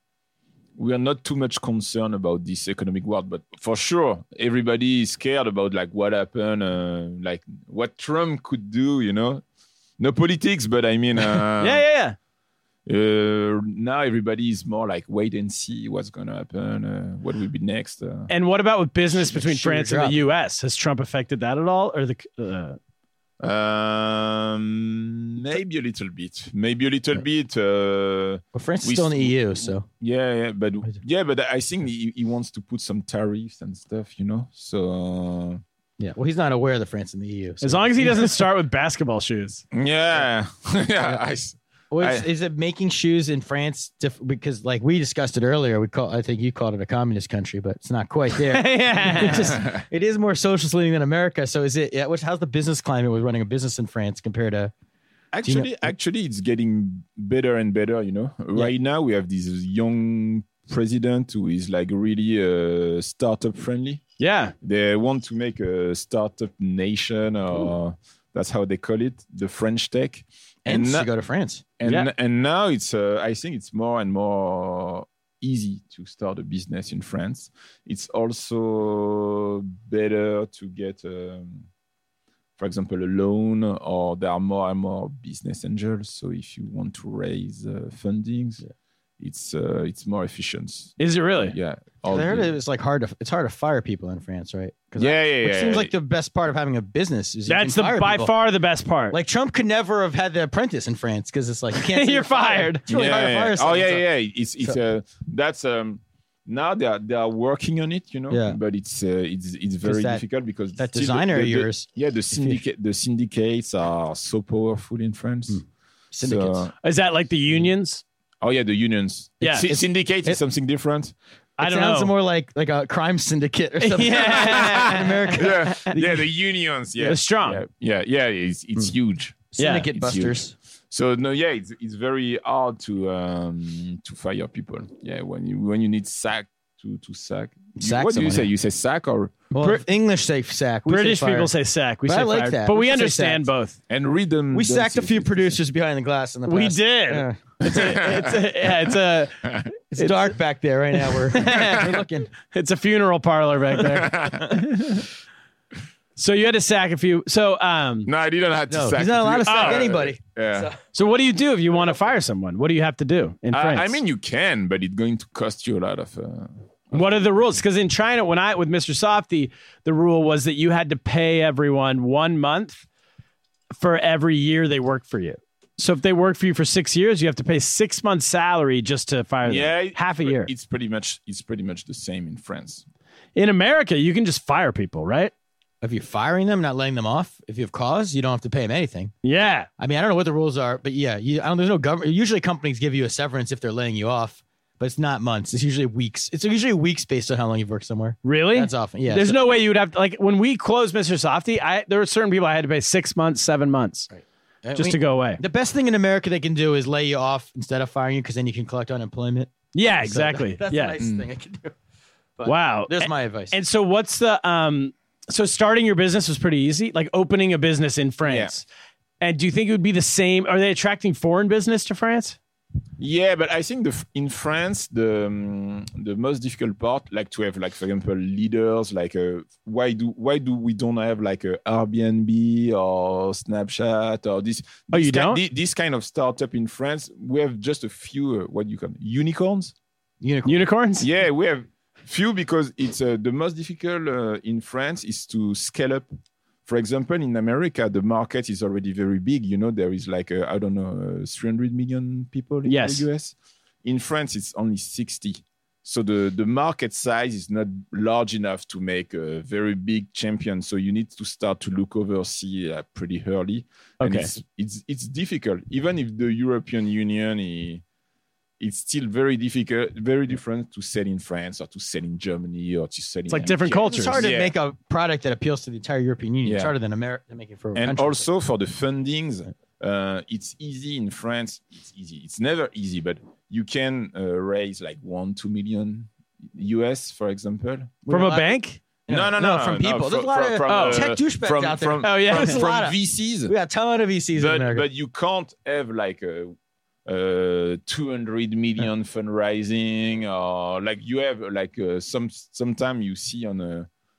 we are not too much concerned about this economic world, but for sure, everybody is scared about like what happened, uh, like what Trump could do. You know, no politics, but I mean, uh, yeah, yeah, yeah. Uh, now everybody is more like wait and see what's gonna happen, uh, what will be next. Uh, And what about with business between sugar France and the U.S.? Has Trump affected that at all, or the? Uh, um, maybe a little bit, maybe a little bit. Uh, Well, France is We still in the s- EU, so Yeah, yeah, but Right. yeah, but I think he, he wants to put some tariffs and stuff, you know. So yeah. Well, he's not aware of the France in the E EU. as long as he doesn't start with basketball shoes, yeah, yeah, I s Well, is, I- is it making shoes in France diff- because, like we discussed it earlier, we call I think you called it a communist country, but it's not quite there. It's just it is more socialist leaning than America. So is it? Yeah, which how's the business climate with running a business in France compared to? you know- actually, actually, it's getting better and better, you know. Right now, we have this young president who is like really uh, startup friendly. yeah. They want to make a startup nation, or that's how they call it, the French tech. And no- to go to France. and Yeah. and now it's uh, I think it's more and more easy to start a business in France. It's also better to get, um, for example, a loan, or there are more and more business angels. So if you want to raise uh, fundings, it's uh, it's more efficient. Is it really? Yeah, all I heard the- it was like hard to it's hard to fire people in France, right? 'Cause I- yeah, yeah, Which yeah, seems like the best part of having a business is you That's can the fire by people. far the best part. Like Trump could never have had the apprentice in France because it's like you can't. say You're fired. It's really yeah, hard to yeah. fire Oh someone, yeah, so- yeah. It's it's uh, that's um now they are they are working on it, you know. Yeah. But it's uh, it's it's very that- difficult because that still the- designer of the- the- yours- yeah, the syndicate the syndicates are so powerful in France. Hmm. Syndicates. So- Is that like the unions? oh yeah, the unions. Yeah. Sy- syndicate it- is something different. I It don't sounds know. more like like a crime syndicate or something. Oh. Yeah. in America. yeah, yeah, the unions. Yeah, They're strong. Yeah, yeah, yeah, it's it's Hmm. huge. Yeah. Syndicate It's huge. busters. So no, yeah, it's, it's very hard to um, to fire people. Yeah, when you when you need sack to to sack. You- Sack what do you someone. say? You say sack or Well, Brit- English safe sack. We say British fire. people say sack. We But say I like fired. that. But We we say understand sacks. both. and read them. We don't sacked say a few it. producers behind the glass in the past. We did. Yeah. It's a, yeah, it's a It's, dark back there right now. We're, we're looking. it's a funeral parlor back there. so you had to sack a few. So um. No, I didn't have to No, sack. he's not a few- allowed to sack Ah, anybody. Yeah. So what do you do if you want to fire someone? What do you have to do in Uh, I- France? I mean, you can, but it's going to cost you a lot of. Uh, What are the rules? Because in China, when I with Mr. Softy, the rule was that you had to pay everyone one month for every year they worked for you. So if they work for you for six years, you have to pay six months' salary just to fire them. yeah, half a it's pre- year. It's pretty much it's pretty much the same in France. In America, you can just fire people, right? If you're firing them, not letting them off, if you have cause, you don't have to pay them anything. Yeah, I mean, I don't know what the rules are, but yeah, you, I don't. There's no government. Usually, companies give you a severance if they're laying you off, but it's not months. It's usually weeks. It's usually weeks based on how long you've worked somewhere. really? That's often. Yeah. There's so- no way you would have to, like when we closed Mr. Softy. I there were certain people I had to pay six months, seven months I just mean, to go away. uh, The best thing in America they can do is lay you off instead of firing you because then you can collect unemployment. Yeah, So exactly. that's yeah. the nice thing I can do. But Wow. There's my advice. And so what's the um so starting your business was pretty easy, like opening a business in France. And do you think it would be the same? Are they attracting foreign business to France? Yeah, but I think the, f- in France the um, the most difficult part, like to have like for example leaders, like uh, why do why do we don't have like a Airbnb or Snapchat or this? Oh, you this ki- don't? thi- this kind of startup in France, we have just a few. Uh, what you call them, unicorns? Unicorn. Unicorns? Yeah, we have few because it's uh, the most difficult uh, in France is to scale up. For example, in America, the market is already very big. You know, there is like uh, I don't know, uh, 300 million people in Yes. the US. In France, it's only 60. So the the market size is not large enough to make a very big champion. So you need to start to look overseas uh, pretty early. And Okay. it's, it's it's difficult, even if the European Union. i- it's still very difficult, very different to sell in France or to sell in Germany or to sell in It's like different cultures. It's hard to Yeah. make a product that appeals to the entire European Union. It's Yeah. harder than America to make it for a And country. also for the fundings, uh, it's easy in France. It's easy. It's never easy, but you can uh, raise like one, two million US, for example. From a We're allowed- bank? No, no, no, from no, people. fro- There's a lot fro- of from, uh, tech douchebags from- out there. from- Oh, yeah. from, There's a from lot of- VCs. we got a ton of VCs in but, America. but you can't have like a, uh 200 million fundraising or like you have like uh some sometime you see on a